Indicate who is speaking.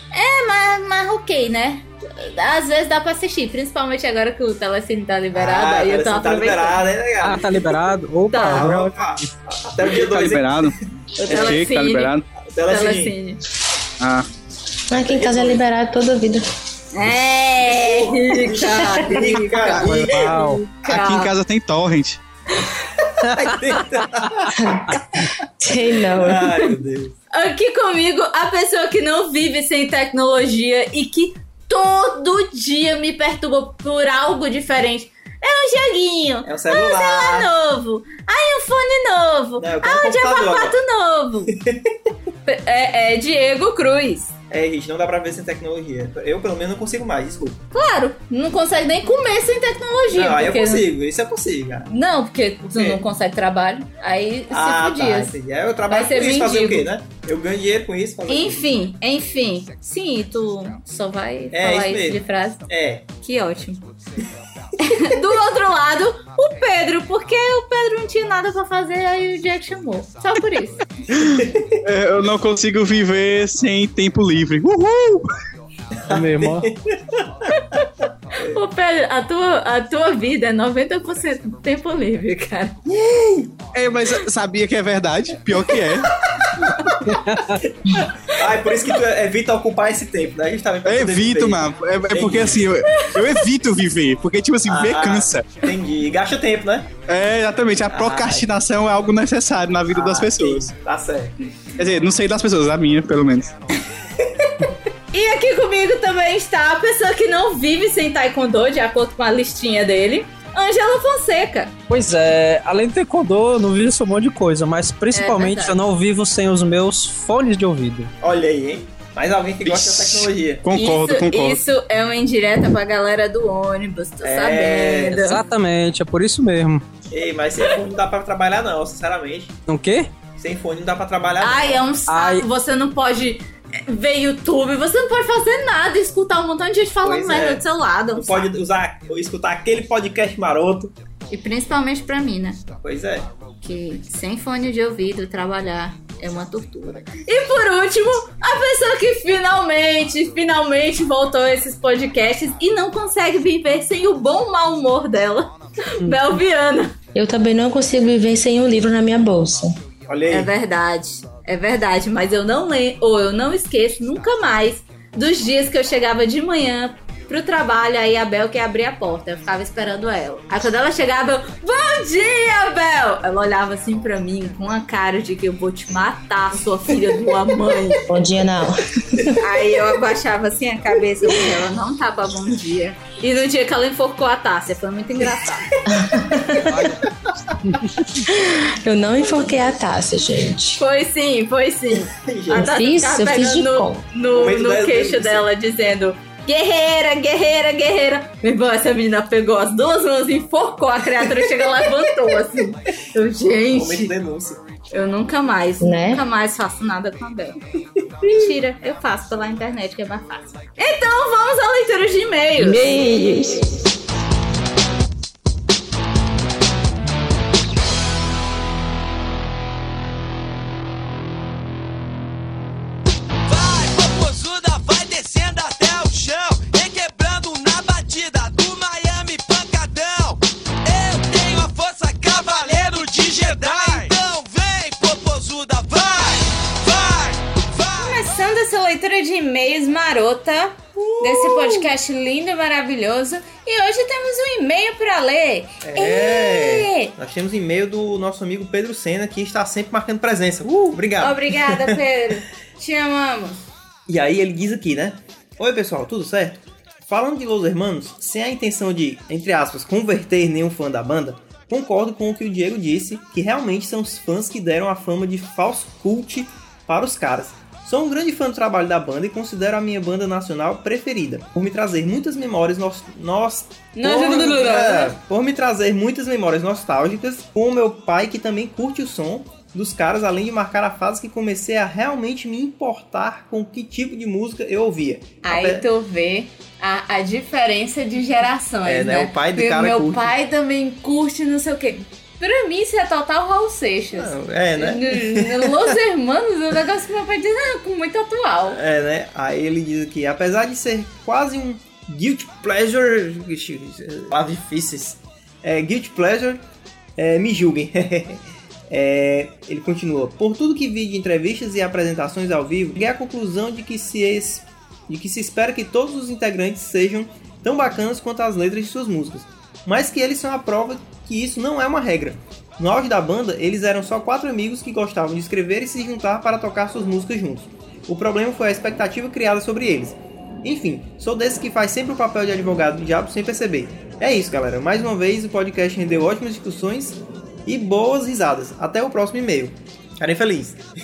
Speaker 1: É, mas, mas ok, né? Às vezes dá pra assistir, principalmente agora que o Telecine tá liberado,
Speaker 2: ah,
Speaker 1: aí eu tô
Speaker 2: tá
Speaker 1: aproveitando.
Speaker 2: liberado, hein, legal.
Speaker 3: Ah, tá liberado? Opa,
Speaker 1: Tá.
Speaker 3: agora
Speaker 2: Opa, Até o dia 2, hein? é
Speaker 3: tá
Speaker 2: assim.
Speaker 3: liberado.
Speaker 1: O
Speaker 3: É chique, tá liberado.
Speaker 2: Telecine.
Speaker 1: Telecine.
Speaker 3: Ah,
Speaker 4: Aqui em casa é liberado toda a vida.
Speaker 1: É, rica, rica.
Speaker 2: Rica,
Speaker 3: uau.
Speaker 1: Cara.
Speaker 5: Aqui em casa tem torrent.
Speaker 4: Sei não.
Speaker 2: Ai, meu Deus.
Speaker 1: Aqui comigo, a pessoa que não vive sem tecnologia e que todo dia me perturba por algo diferente. É um joguinho
Speaker 2: É um celular.
Speaker 1: novo. Aí um fone novo.
Speaker 2: Não, eu quero um
Speaker 1: Onde é
Speaker 2: computador agora.
Speaker 1: papato novo? é, é Diego Cruz.
Speaker 2: É, gente, não dá pra ver sem tecnologia. Eu, pelo menos, não consigo mais, desculpa.
Speaker 1: Claro, não consegue nem comer sem tecnologia.
Speaker 2: Não, Ah, aí eu
Speaker 1: porque-
Speaker 2: consigo, isso eu consigo, cara.
Speaker 1: Não, porque tu
Speaker 2: quê?
Speaker 1: não consegue trabalho. Aí se
Speaker 2: Ah, tá,
Speaker 1: fudia.
Speaker 2: entendi. Aí eu trabalho
Speaker 1: tipo Vai ser
Speaker 2: com isso, fazer o
Speaker 1: mendigo.
Speaker 2: quê, né? Eu ganho dinheiro com isso, fazer o quê?
Speaker 1: Enfim, enfim. Sim, tu só vai
Speaker 2: É,
Speaker 1: falar
Speaker 2: isso
Speaker 1: isso, de
Speaker 2: mesmo.
Speaker 1: frase.
Speaker 2: É,
Speaker 1: Que ótimo. Do outro lado, o Pedro, porque o Pedro não tinha nada pra fazer, aí o Jack chamou. Só por isso.
Speaker 5: É, Eu não consigo viver sem tempo livre. Uhul!
Speaker 3: Meu irmão.
Speaker 1: O Pedro, a tua, a tua vida é 90% do tempo livre, cara.
Speaker 5: É, mas eu sabia que é verdade? Pior que é.
Speaker 2: Ah, é por isso que tu evita ocupar esse tempo, né? Justamente pra
Speaker 5: Eu
Speaker 2: poder
Speaker 5: evito,
Speaker 2: viver.
Speaker 5: mano. É, é porque assim, eu, eu evito viver. Porque, tipo assim, viver
Speaker 2: Ah.
Speaker 5: cansa.
Speaker 2: Entendi. E Gasta tempo, né?
Speaker 5: É, exatamente. A procrastinação é algo necessário na vida
Speaker 2: Ah,
Speaker 5: das pessoas.
Speaker 2: entendi. Tá certo.
Speaker 5: Quer dizer, não sei das pessoas, da minha, pelo menos.
Speaker 1: E aqui comigo também está a pessoa que não vive sem taekwondo, de acordo com a listinha dele, Ângela Fonseca.
Speaker 3: Pois é, além do Taekwondo, eu não vivo sem um monte de coisa, mas principalmente
Speaker 1: É verdade.
Speaker 3: eu não vivo sem os meus fones de ouvido.
Speaker 2: Olha aí, hein? Mais alguém que gosta da tecnologia.
Speaker 5: Concordo,
Speaker 1: isso,
Speaker 5: concordo.
Speaker 1: Isso é uma indireta pra galera do ônibus, tô
Speaker 2: É,
Speaker 1: sabendo.
Speaker 3: Exatamente, é por isso mesmo.
Speaker 2: Ei, mas sem fone não dá pra trabalhar, não, sinceramente.
Speaker 3: O quê?
Speaker 2: Sem fone não dá pra trabalhar. não.
Speaker 1: Ai, é um saco.
Speaker 3: Ai.
Speaker 1: Você não pode ver YouTube, você não pode fazer nada, escutar um montão de gente falando
Speaker 2: Pois
Speaker 1: merda
Speaker 2: é.
Speaker 1: do seu lado. é um
Speaker 2: Não
Speaker 1: saco.
Speaker 2: pode usar, escutar aquele podcast maroto.
Speaker 1: E principalmente pra mim, né?
Speaker 2: Pois é.
Speaker 1: Que sem fone de ouvido trabalhar é uma tortura. E por último, a pessoa que finalmente, finalmente voltou a esses podcasts e não consegue viver sem o bom mau humor dela. Belviana.
Speaker 4: Eu também não consigo viver sem um livro na minha bolsa.
Speaker 2: Olha aí.
Speaker 1: É verdade, é verdade, mas eu não lembro, ou eu não esqueço nunca mais dos dias que eu chegava de manhã pro trabalho, aí a Bel que abria a porta, eu ficava esperando ela. Aí quando ela chegava, eu, bom dia, Bel! Ela olhava assim pra mim com a cara de que eu vou te matar, sua filha de uma mãe.
Speaker 4: Bom dia, não.
Speaker 1: Aí eu abaixava assim a cabeça porque ela não tava bom dia. E no dia que ela enforcou a Tássia, foi muito engraçado.
Speaker 4: Eu não enforquei a taça, gente.
Speaker 1: Foi sim, foi sim. A Tata
Speaker 4: fiz-
Speaker 1: ficava
Speaker 4: eu fiz de
Speaker 1: pegando
Speaker 4: cor.
Speaker 1: no,
Speaker 2: Momento
Speaker 1: no
Speaker 2: das
Speaker 1: queixo
Speaker 2: vezes.
Speaker 1: dela, dizendo: Guerreira, guerreira, guerreira. Meu irmão, essa menina pegou as duas mãos, enforcou a criatura, chega e levantou assim. Eu,
Speaker 2: Momento de
Speaker 1: gente,
Speaker 2: denúncia.
Speaker 1: eu nunca mais,
Speaker 4: Né?
Speaker 1: nunca mais faço nada com a Bela. Mentira, eu faço pela internet, que é mais fácil. Então vamos à leitura de e-mails.
Speaker 4: Beijos.
Speaker 6: Vai, popozuda, vai descendo até o chão. E quebrando na batida do Miami Pancadão. Eu tenho a força cavaleiro de Jedi. Então vem, popozuda, vai, vai, vai.
Speaker 1: Começando essa leitura de e-mails marota desse podcast lindo e maravilhoso. E hoje temos um e-mail pra ler.
Speaker 2: É.
Speaker 1: Ê!
Speaker 2: Nós temos e-mail do nosso amigo Pedro Senna, que está sempre marcando presença. Uh, obrigado.
Speaker 1: Obrigada, Pedro. Te amamos.
Speaker 2: E aí ele diz aqui, né? Oi pessoal, tudo certo? Falando de Los Hermanos, sem a intenção de, entre aspas, converter nenhum fã da banda, concordo com o que o Diego disse, que realmente são os fãs que deram a fama de falso cult para os caras. Sou um grande fã do trabalho da banda e considero a minha banda nacional preferida, por me trazer muitas memórias nos... nos
Speaker 1: né?
Speaker 2: é, por, é, por me trazer muitas memórias nostálgicas com o meu pai que também curte o som dos caras, além de marcar a fase que comecei a realmente me importar com que tipo de música eu ouvia. Até-
Speaker 1: Aí tu vê a, a diferença de gerações,
Speaker 2: É, né?
Speaker 1: né?
Speaker 2: O pai do
Speaker 1: Meu-
Speaker 2: cara
Speaker 1: Meu
Speaker 2: curte.
Speaker 1: pai também curte não sei o quê. Pra mim, isso é total Raul Seixas.
Speaker 2: Não, é, né?
Speaker 1: No- no Los Hermanos, o negócio que meu pai diz é muito atual.
Speaker 2: É, né? Aí ele diz aqui, apesar de ser quase um guilt pleasure, Ixi, palavras difíceis, é, guilt pleasure, é, me julguem. É, ele continua, por tudo que vi de entrevistas e apresentações ao vivo, cheguei à conclusão de que se es- de que se espera que todos os integrantes sejam tão bacanas quanto as letras de suas músicas, mas que eles são a prova que isso não é uma regra. No auge da banda, eles eram só quatro amigos que gostavam de escrever e se juntar para tocar suas músicas juntos. O problema foi a expectativa criada sobre eles. Enfim, sou desse que faz sempre o papel de advogado do diabo sem perceber. É isso, galera. Mais uma vez, o podcast rendeu ótimas discussões e boas risadas. Até o próximo e-mail. Ficarem felizes.